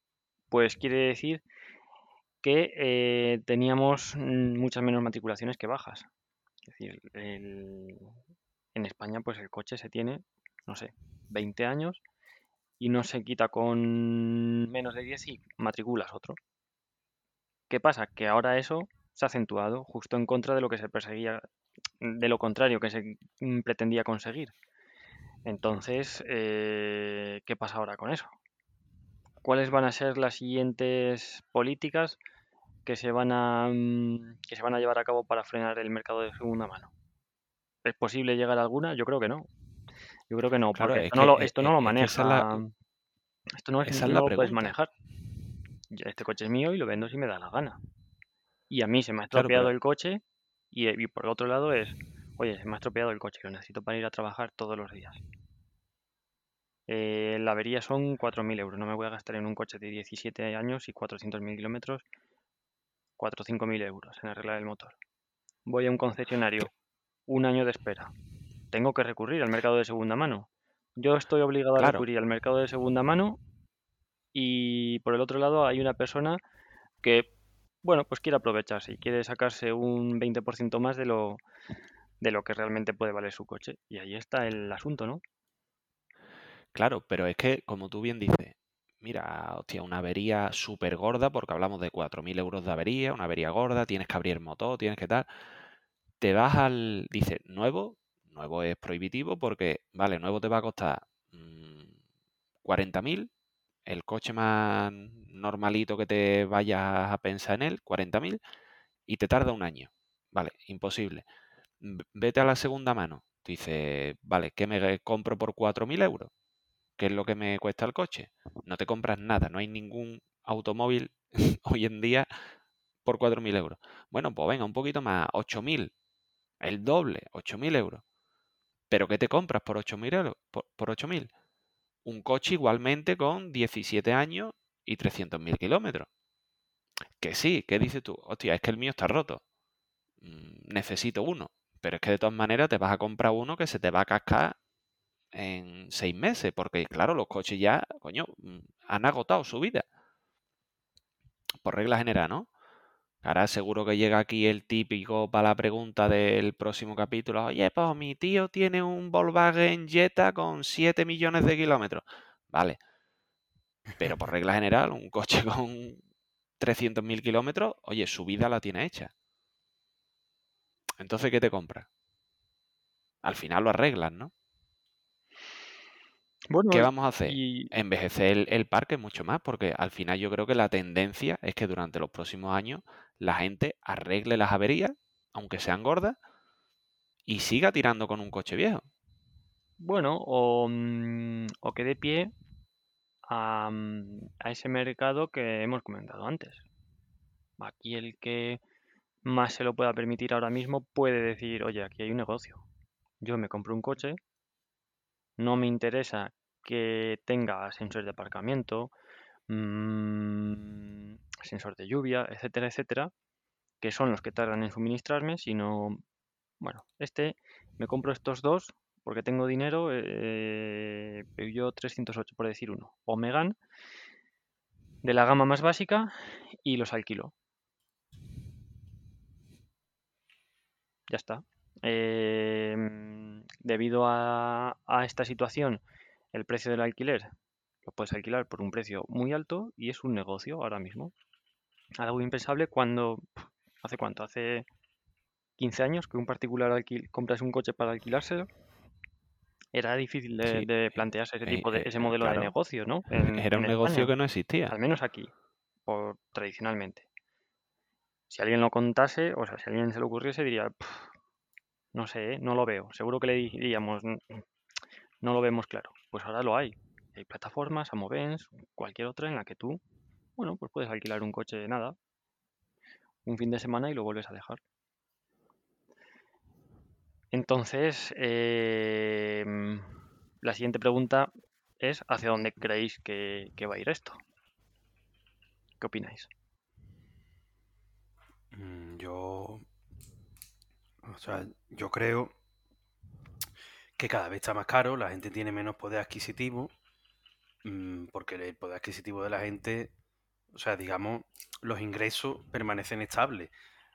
pues quiere decir que eh, teníamos muchas menos matriculaciones que bajas. Es decir, el- en España pues el coche se tiene, no sé, 20 años y no se quita con menos de 10 y matriculas otro. ¿Qué pasa? Que ahora eso se ha acentuado justo en contra de lo que se perseguía, de lo contrario que se pretendía conseguir. Entonces, eh, ¿qué pasa ahora con eso? ¿Cuáles van a ser las siguientes políticas que se van a, mm, que se van a llevar a cabo para frenar el mercado de segunda mano? ¿Es posible llegar a alguna? Yo creo que no. Yo creo que no, Claro, porque es esto no lo, esto no lo la, maneja. Esto no es, esa es la lo puedes manejar. Este coche es mío y lo vendo si me da la gana. Y a mí se me ha Claro, estropeado pero el coche y, y por otro lado es, oye, se me ha estropeado el coche, lo necesito para ir a trabajar todos los días. Eh, la avería son 4.000 euros. No me voy a gastar en un coche de 17 años y 400.000 kilómetros 4 o 5.000 euros en arreglar el motor. Voy a un concesionario, un año de espera. Tengo que recurrir al mercado de segunda mano. Yo estoy obligado a claro, recurrir al mercado de segunda mano y por el otro lado hay una persona que, bueno, pues quiere aprovecharse y quiere sacarse un 20% más de lo, de lo que realmente puede valer su coche. Y ahí está el asunto, ¿no? claro, pero es que, como tú bien dices, mira, hostia, una avería súper gorda, porque hablamos de 4.000 euros de avería, una avería gorda, tienes que abrir el motor, tienes que tal. Te vas al, dice, nuevo, nuevo es prohibitivo porque, vale, nuevo te va a costar mm, 40.000, el coche más normalito que te vayas a pensar en él, 40.000, y te tarda un año. Vale, imposible. Vete a la segunda mano. Dices, vale, ¿qué me compro por 4.000 euros? ¿Qué es lo que me cuesta el coche? No te compras nada, no hay ningún automóvil hoy en día por 4.000 euros. Bueno, pues venga, un poquito más, 8.000, el doble, 8.000 euros. ¿Pero qué te compras por 8.000 euros? Por, por 8.000. Un coche igualmente con 17 años y 300.000 kilómetros. Que sí, ¿qué dices tú? Hostia, es que el mío está roto. Mm, Necesito uno. Pero es que de todas maneras te vas a comprar uno que se te va a cascar en seis meses, porque claro, los coches ya, coño, mm, han agotado su vida, por regla general, ¿no? Ahora seguro que llega aquí el típico para la pregunta del próximo capítulo. Oye, pues mi tío tiene un Volkswagen Jetta con 7 millones de kilómetros. Vale, pero por regla general, un coche con 300.000 kilómetros, oye, su vida la tiene hecha. Entonces, ¿qué te compras? Al final lo arreglas, ¿no? Bueno, ¿Qué vamos a hacer? y Envejecer el, el parque mucho más, porque al final yo creo que la tendencia es que durante los próximos años la gente arregle las averías, aunque sean gordas, y siga tirando con un coche viejo. bueno, o, mm, o que pie a, mm, a ese mercado que hemos comentado antes. Aquí el que más se lo pueda permitir ahora mismo puede decir, oye, aquí hay un negocio. Yo me compro un coche, no me interesa que tenga sensor de aparcamiento, mm, sensor de lluvia, etcétera, etcétera, que son los que tardan en suministrarme, sino, bueno, este, me compro estos dos porque tengo dinero, eh, Peugeot 308 por decir uno, o de la gama más básica y los alquilo. Ya está. Em, debido a esta situación, el precio del alquiler lo puedes alquilar por un precio muy alto y es un negocio ahora mismo. Algo impensable cuando, ¿hace cuánto? Hace 15 años que un particular alquil, compras un coche para alquilárselo. Era difícil de, Sí, de eh, plantearse ese eh, tipo de, eh, ese modelo de negocio, ¿no? En, era un negocio España, que no existía. al menos aquí, por, tradicionalmente. Si alguien lo contase, o sea, si a alguien se le ocurriese, diría, "Pf, no sé, no lo veo. Seguro que le diríamos, "N- no lo vemos claro. Pues ahora lo hay. Hay plataformas, Amovens, cualquier otra en la que tú, bueno, pues puedes alquilar un coche, nada, un fin de semana y lo vuelves a dejar. Entonces, em, la siguiente pregunta es, ¿hacia dónde creéis que, que va a ir esto? ¿Qué opináis? Mm, Yo, o sea, yo creo que cada vez está más caro, la gente tiene menos poder adquisitivo, porque el poder adquisitivo de la gente, o sea, digamos, los ingresos permanecen estables.